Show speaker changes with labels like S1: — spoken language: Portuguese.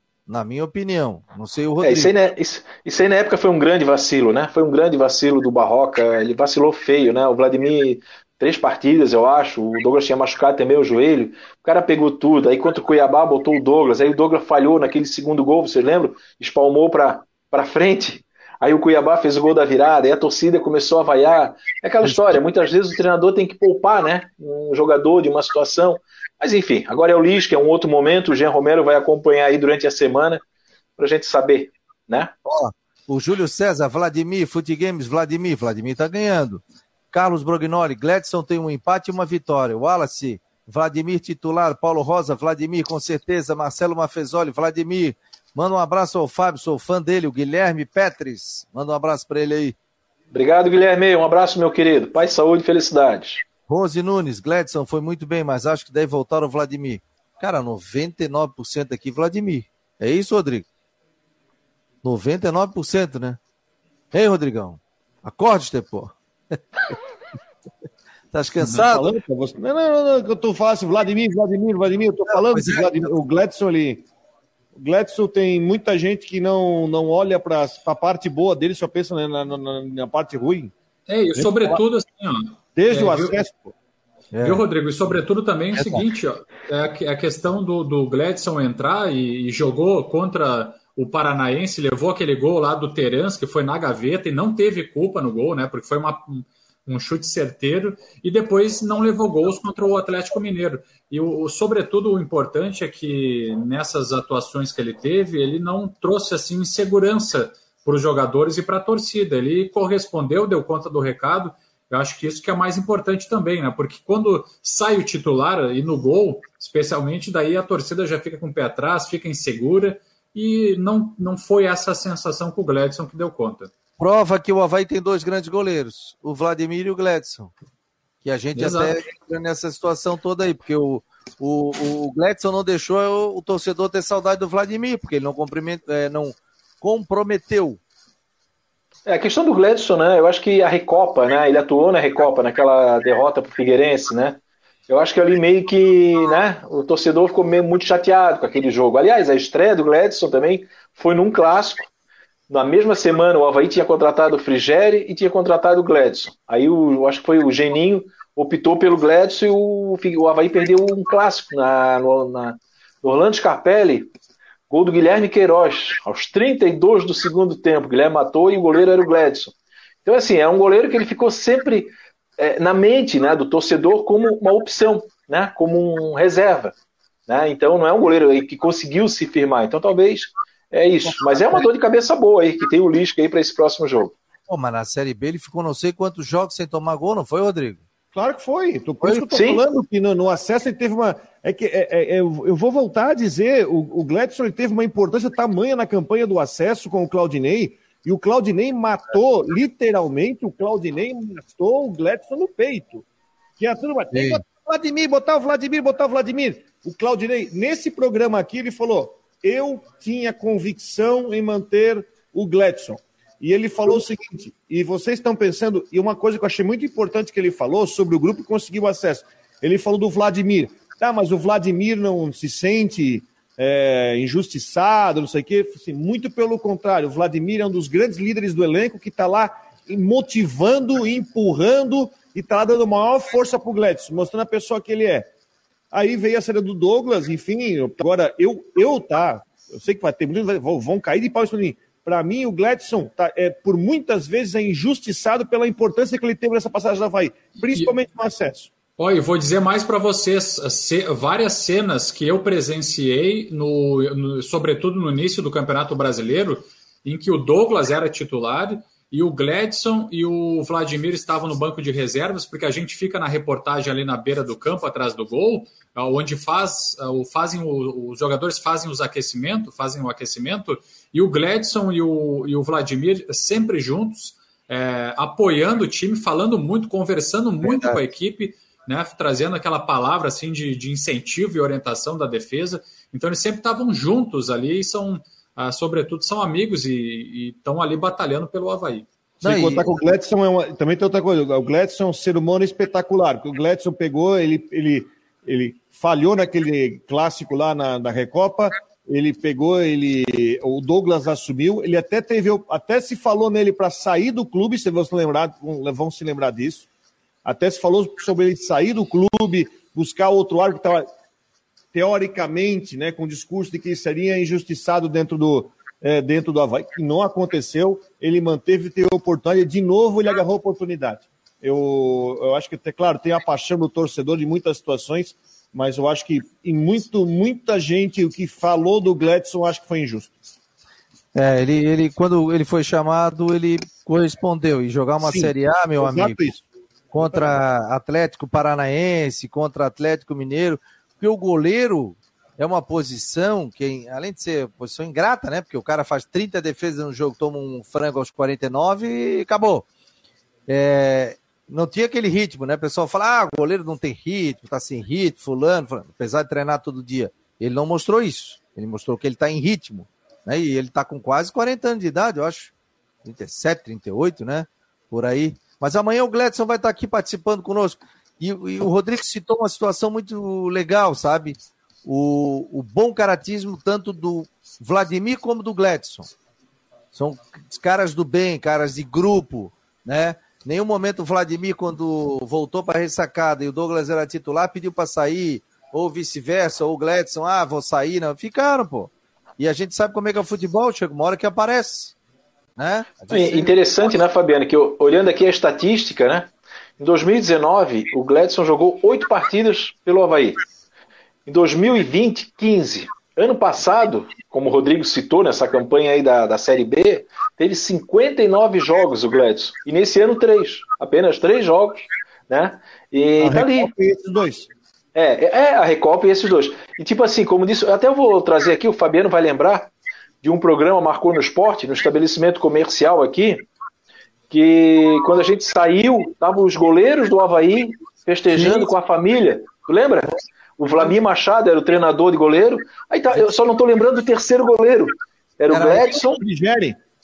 S1: Na minha opinião. Não sei o Rodrigo.
S2: É, isso, aí, né, isso, isso, aí, na época foi um grande vacilo, né? Foi um grande vacilo do Barroca. Ele vacilou feio, né? O Vladimir, três partidas, eu acho. O Douglas tinha machucado também o joelho. O cara pegou tudo. Aí contra o Cuiabá botou o Douglas. Aí o Douglas falhou naquele segundo gol, vocês lembram? Espalmou para frente. Aí o Cuiabá fez o gol da virada, aí a torcida começou a vaiar. É aquela história, muitas vezes o treinador tem que poupar, né? Um jogador de uma situação. Mas enfim, agora é o Lis, que é um outro momento. O Jean Romero vai acompanhar aí durante a semana para a gente saber, né?
S1: Ó, o Júlio César, Vladimir, Fute Games, Vladimir, Vladimir tá ganhando. Carlos Brognoli, Gladson tem um empate e uma vitória. Wallace, Vladimir titular, Paulo Rosa, Vladimir com certeza, Marcelo Mafezoli, Vladimir. Manda um abraço ao Fábio, sou fã dele, o Guilherme Petris. Manda um abraço para ele aí.
S2: Obrigado, Guilherme. Um abraço, meu querido. Paz, saúde e felicidade.
S1: Rose Nunes, Gladson foi muito bem, mas acho que deve voltar o Vladimir. Cara, 99% aqui, Vladimir. É isso, Rodrigo? 99%, né? Ei, Rodrigão, acorde, Tepô. Tá cansado?
S3: Não, não, não, não, eu tô falando assim, Vladimir, Vladimir, Vladimir, eu tô falando é, Vladimir, o Gladson ali. O Gladson tem muita gente que não, não olha para a parte boa dele, só pensa na, na, na parte ruim.
S4: É, e sobretudo assim, ó,
S3: Desde é, o acesso.
S4: Viu, é. viu, Rodrigo? E sobretudo também o é seguinte, ó, é a questão do, do Gladson entrar e, e, jogou contra o Paranaense, levou aquele gol lá do Terence, que foi na gaveta e não teve culpa no gol, né? Porque foi uma, um chute certeiro, e depois não levou gols contra o Atlético Mineiro. E o, sobretudo o importante é que nessas atuações que ele teve, ele não trouxe assim insegurança para os jogadores e para a torcida. Ele correspondeu, deu conta do recado eu acho que isso que é mais importante também, né? Porque quando sai o titular e no gol, especialmente, daí a torcida já fica com o pé atrás, fica insegura e não, não foi essa sensação com o Gladson que deu conta.
S1: Prova que o Havaí tem dois grandes goleiros, o Vladimir e o Gladson. Que a gente Exato. até entra nessa situação toda aí, porque o, o, o Gladson não deixou o, o torcedor ter saudade do Vladimir, porque ele não, é, não comprometeu
S2: é, a questão do Gladson, né? Eu acho que a Recopa, né? Ele atuou na Recopa, naquela derrota pro Figueirense, né? Eu acho que ali meio que, né? O torcedor ficou meio muito chateado com aquele jogo. Aliás, a estreia do Gladson também foi num clássico. Na mesma semana, o Havaí tinha contratado o Frigeri e tinha contratado o Gladson. Aí, o, acho que foi o Geninho optou pelo Gladson e o, o Havaí perdeu um clássico na, no, na, no Orlando Scarpelli Gol do Guilherme Queiroz, aos 32 do segundo tempo. Guilherme matou e o goleiro era o Gladson. Então, assim, é um goleiro que ele ficou sempre é, na mente né, do torcedor como uma opção, né, como um reserva. Né? Então, não é um goleiro que conseguiu se firmar. Então, talvez é isso. Mas é uma dor de cabeça boa aí, que tem o Lisca aí para esse próximo jogo.
S1: Pô, mas na Série B ele ficou não sei quantos jogos sem tomar gol, não foi, Rodrigo?
S3: Claro que foi. Por isso que eu tô Sim. falando que no, no, acesso ele teve uma. É que é, é, é eu vou voltar a dizer, o, o Gladson ele teve uma importância tamanha na campanha do acesso com o Claudinei, E o Claudinei matou, literalmente, o Claudinei matou o Gladson no peito. Que a turma tem que botar o Vladimir, botar o Vladimir, botar o Vladimir. O Claudinei, nesse programa aqui, ele falou: eu tinha convicção em manter o Gladson. E ele falou o seguinte, e vocês estão pensando, e uma coisa que eu achei muito importante que ele falou sobre o grupo que conseguiu acesso. Ele falou do Vladimir. Tá, mas o Vladimir não se sente é, injustiçado, não sei o quê. Assim, muito pelo contrário, o Vladimir é um dos grandes líderes do elenco que está lá motivando, empurrando e está dando maior força para o Gladys, mostrando a pessoa que ele é. Aí veio a série do Douglas, enfim. Agora, eu, eu tá, eu sei que vai ter muitos, vão cair de pau isso mim. Para mim, o Gladson, tá, é, por muitas vezes, é injustiçado pela importância que ele teve nessa passagem da Havaí, principalmente no acesso.
S4: Olha, eu vou dizer mais para vocês, várias cenas que eu presenciei, no, no, sobretudo no início do Campeonato Brasileiro, em que o Douglas era titular e o Gladson e o Vladimir estavam no banco de reservas, porque a gente fica na reportagem ali na beira do campo, atrás do gol, onde faz, fazem os jogadores fazem os aquecimentos, fazem o aquecimento, e o Gladson e o, e o Vladimir sempre juntos, é, apoiando o time, falando muito, conversando muito Verdade. com a equipe né, trazendo aquela palavra assim de, de, incentivo e orientação da defesa. Então eles sempre estavam juntos ali e são, ah, sobretudo, são amigos e estão ali batalhando pelo Havaí.
S3: Sem contar que o Gladson é uma, também tem outra coisa. O Gladson é um ser humano espetacular. Porque o Gladson pegou, ele, ele, ele falhou naquele clássico lá na, na Recopa. Ele pegou, ele, o Douglas assumiu. Ele até teve, até se falou nele para sair do clube. Se vão se lembrar, vão se lembrar disso. Até se falou sobre ele sair do clube, buscar outro árbitro que estava, teoricamente, né, com o discurso de que seria injustiçado dentro do, é, dentro do Havaí, que não aconteceu. Ele manteve ter oportunidade, de novo ele agarrou a oportunidade. Eu, eu acho que, claro, tem a paixão do torcedor de muitas situações, mas eu acho que em muito, muita gente o que falou do Gladson, acho que foi injusto.
S1: É, ele, ele, quando ele foi chamado, ele correspondeu. E jogar uma Sim, Série A, meu amigo. Isso contra Atlético Paranaense, contra Atlético Mineiro, porque o goleiro é uma posição que, além de ser posição ingrata, né? Porque o cara faz 30 defesas no jogo, toma um frango aos 49 e acabou. É, não tinha aquele ritmo, né? O pessoal fala, ah, o goleiro não tem ritmo, tá sem ritmo, fulano, fulano, apesar de treinar todo dia. Ele não mostrou isso. Ele mostrou que ele tá em ritmo, né? E ele tá com quase 40 anos de idade, eu acho. 37, 38, né? Por aí. Mas amanhã o Gledson vai estar aqui participando conosco. E, e o Rodrigo citou uma situação muito legal, sabe? O, o bom caratismo tanto do Vladimir como do Gledson. São caras do bem, caras de grupo, né? Nenhum momento o Vladimir, quando voltou para a ressacada e o Douglas era titular, pediu para sair, ou vice-versa, ou o Gledson, ah, vou sair, não. Ficaram, pô. E a gente sabe como é que é o futebol, chega uma hora que aparece. Né?
S2: Interessante, né, Fabiano, que olhando aqui a estatística, né? Em 2019, o Gladson jogou oito partidas pelo Havaí. Em 2020, 15. Ano passado, como o Rodrigo citou nessa campanha aí da, da Série B, teve 59 jogos o Gladson. E nesse ano, três. Apenas três jogos. Né? E a tá ali.
S3: E esses dois.
S2: É, é, é, a Recopa e esses dois. E tipo assim, como disse, até eu vou trazer aqui, o Fabiano vai lembrar, de um programa Marcou no Esporte, no estabelecimento comercial aqui, que quando a gente saiu, estavam os goleiros do Havaí festejando Sim. com a família. Tu lembra? O Vlamir Machado era o treinador de goleiro. Aí tá, eu só não estou lembrando do terceiro goleiro. Era, era o Gladson.
S3: Frigeri?